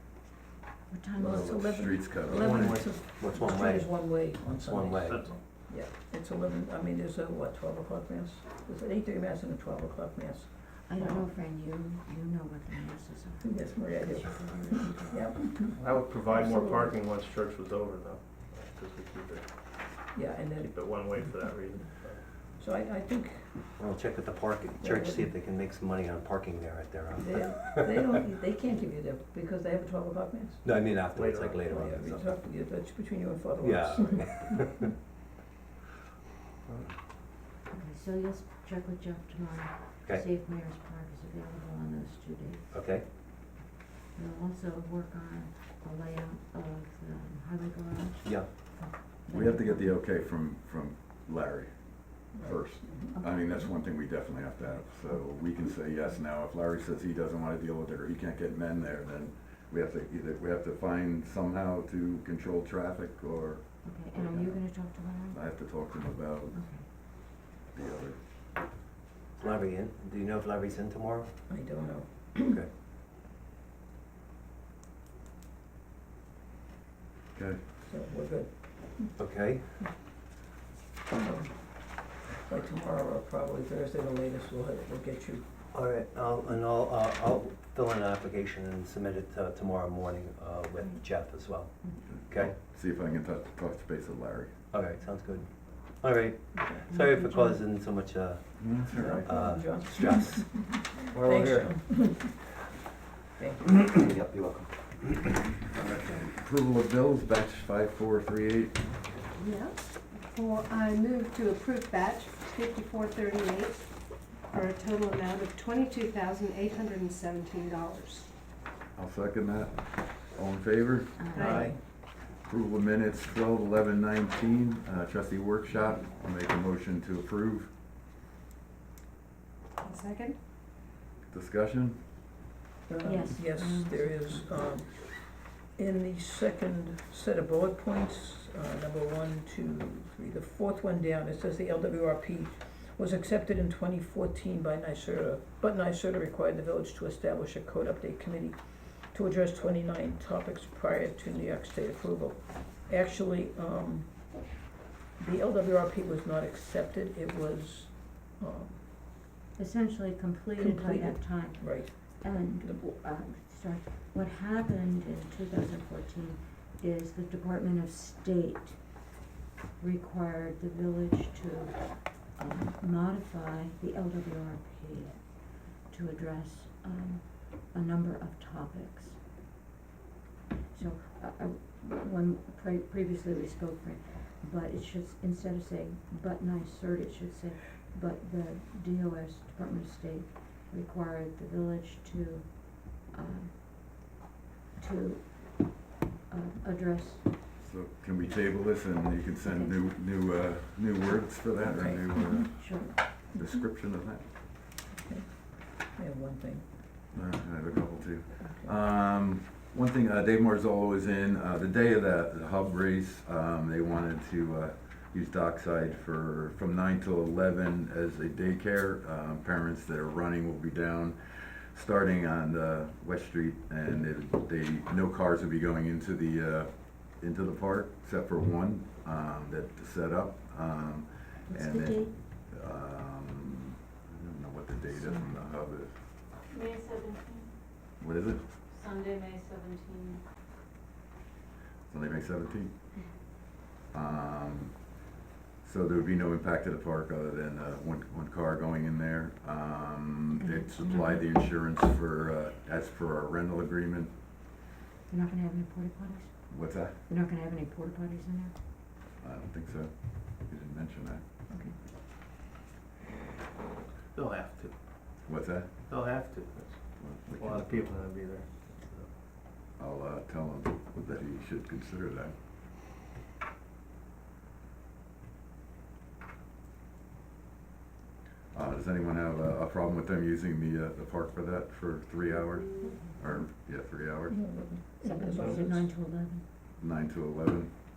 What time Well, is it? the eleven- Streets cut off. Eleven One to, What's one train way? is one way on It's one Sunday. way. That's all. Yeah, it's eleven, I mean, there's a, what, twelve o'clock mass? There's an eight-thirty mass and a twelve o'clock mass. I don't know, Fran, you, you know what the masses I think that's Maria, are. do. Yep, That would provide more Absolutely. parking once church was over though, because we keep it, yeah, and then, keep it one way for that reason. so I, I think I'll check with the parking, church, see if they can make some money on parking there at their, they, own. they don't, they can't give you the, because they have a twelve o'clock mass. no, I mean afterwards, like Later later on Yeah, or we something. talked, yeah, that's between you and Father Yeah, Ross. right. Okay, so you'll s- check with Jeff tomorrow. Okay. See if Mayor's Park is available on those two days. okay, We'll also work on a layout of the highway garage. yeah, We have to get the okay from, from Larry first. I mean, that's one thing we definitely have to have, so we can say yes now. If Larry says he doesn't wanna deal with it or he can't get men there, then we have to either, we have to find somehow to control traffic or Okay, and are you gonna talk to Larry? I have to talk to him about Okay. the other. Larry in, do you know if Larry's in tomorrow? I don't know. Okay, Okay, So we're good. okay, Um, By tomorrow, or probably Thursday, the latest, we'll, have- we'll get you, all right, I'll, and I'll, uh, I'll fill in an application and submit it uh, tomorrow morning uh, Mm-hmm. with Jeff as well, okay? see if I can touch, touch base with Larry. All right, sounds good. All right, sorry for causing so much uh, That's all right. uh, John. stress. We're all Thanks, here. John. Thank you. Yep, you're welcome. Approval of bills, batch five, four, three, eight. Yeah, for, I move to approve batch fifty-four thirty-eight for a total amount of twenty-two thousand eight hundred and seventeen dollars. I'll second that. All in favor? Approval of minutes, twelve, eleven, nineteen, uh, trustee workshop. I'll make a motion to approve. One second? Discussion? Um, Yes. Yes, Um, there is, um, in the second set of bullet points, uh, number one, two, three, the fourth one down, it says the LWRP was accepted in twenty fourteen by NYSERDA, but NYSERDA required the village to establish a code update committee to address twenty-nine topics prior to New York State approval. Actually, um, the LWRP was not accepted, it was, um, Essentially completed by Completed. that time. right, And, the, uh, sorry, what happened in two thousand fourteen is the Department of State required the village to, um, modify the LWRP to address, um, a number of topics. So, uh, uh, when, pre- previously we spoke, Fran, but it should, instead of saying, but NYSERD, it should say, but the DOS, Department of State, required the village to, um, to, uh, address, So can we table this and you can send new, new, uh, new words for that or new sure, uh, description of that? I have one thing. All right, I have a couple too. Um, one thing, uh, Dave Marzolo was in, uh, the day of the, the hub race, um, they wanted to, uh, use Dockside for, from nine till eleven as a daycare. Um, parents that are running will be down, starting on, uh, West Street, and it- they, no cars will be going into the, uh, into the park, except for one, um, that set up, um, what's and the then, date? um, I don't know what the date is from the hub is. May seventeen, What is it? Sunday, May seventeen. Sunday, May seventeenth. Um, so there would be no impact to the park other than, uh, one, one car going in there. Um, it supplied the insurance for, uh, as per our rental agreement. They're not gonna have any porta potties? What's that? They're not gonna have any porta potties in there? I don't think so. You didn't mention that. Okay. They'll have to, What's that? they'll have to, We there's a lot of can- people that'll be there. I'll, uh, tell him that he should consider that. Uh, does anyone have a, a problem with them using the, uh, the park for that for three hours? Or, yeah, three 嗯 hours, Something, Yeah, was it nine to eleven? nine to eleven?